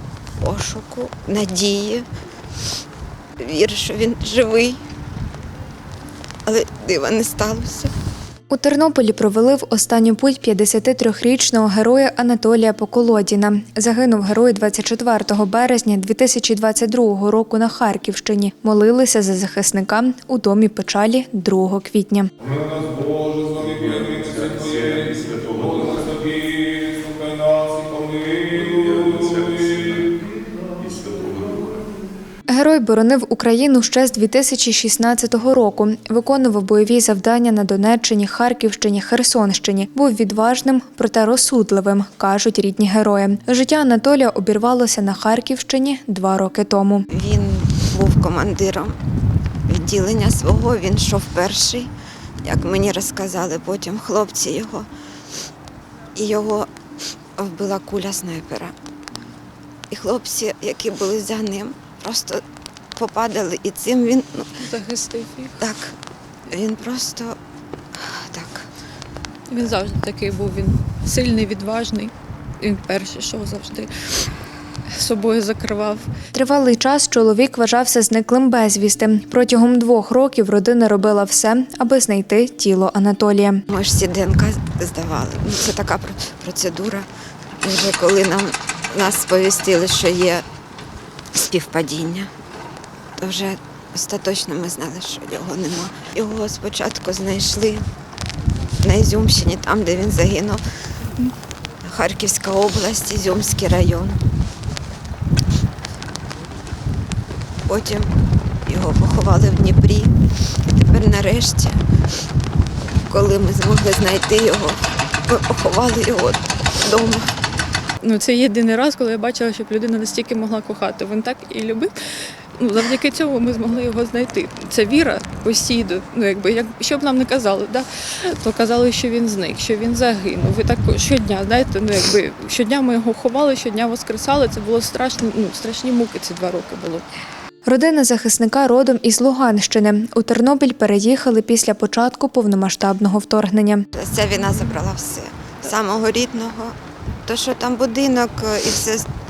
пошуку, надії. Вірю, що він живий, але дива не сталося. У Тернополі провели в останню путь 53-річного героя Анатолія Поколодіна. Загинув герой 24 березня 2022 року на Харківщині. Молилися за захисника у домі печалі 2 квітня. Мило нас, Боже, святого слухай нас і помилуй. Герой боронив Україну ще з 2016 року. Виконував бойові завдання на Донеччині, Харківщині, Херсонщині. Був відважним, проте розсудливим, кажуть рідні герої. Життя Анатолія обірвалося на Харківщині два роки тому. Він був командиром відділення свого, він йшов перший, як мені розказали потім хлопці його. І його вбила куля снайпера. І хлопці, які були за ним, просто попадали, і цим він ну, захистив їх. так, він просто так. Він завжди такий був. Він сильний, відважний. Він перший йшов завжди. Собою закривав. Тривалий час чоловік вважався зниклим безвісти. Протягом двох років родина робила все, аби знайти тіло Анатолія. Ми ж всі ДНК здавали. Ну, це така про- процедура. Вже коли нам нас сповістили, що є співпадіння, то вже остаточно ми знали, що його нема. Його спочатку знайшли на Ізюмщині, там, де він загинув. Харківська область, Ізюмський район. Потім його поховали в Дніпрі. І тепер нарешті коли ми змогли знайти його, ми поховали його вдома. Ну, це єдиний раз, коли я бачила, щоб людина настільки могла кохати. Він так і любив. Ну, завдяки цьому ми змогли його знайти. Це віра постійно. Ну, якби, як, що б нам не казали, да? то казали, що він зник, що він загинув. І так щодня, знаєте, ну, якби, щодня ми його ховали, щодня воскресали. Це було страшно, ну, страшні муки ці два роки було. Родина захисника родом із Луганщини. У Тернопіль переїхали після початку повномасштабного вторгнення. Ця війна забрала все. Самого рідного. То, що там будинок і все.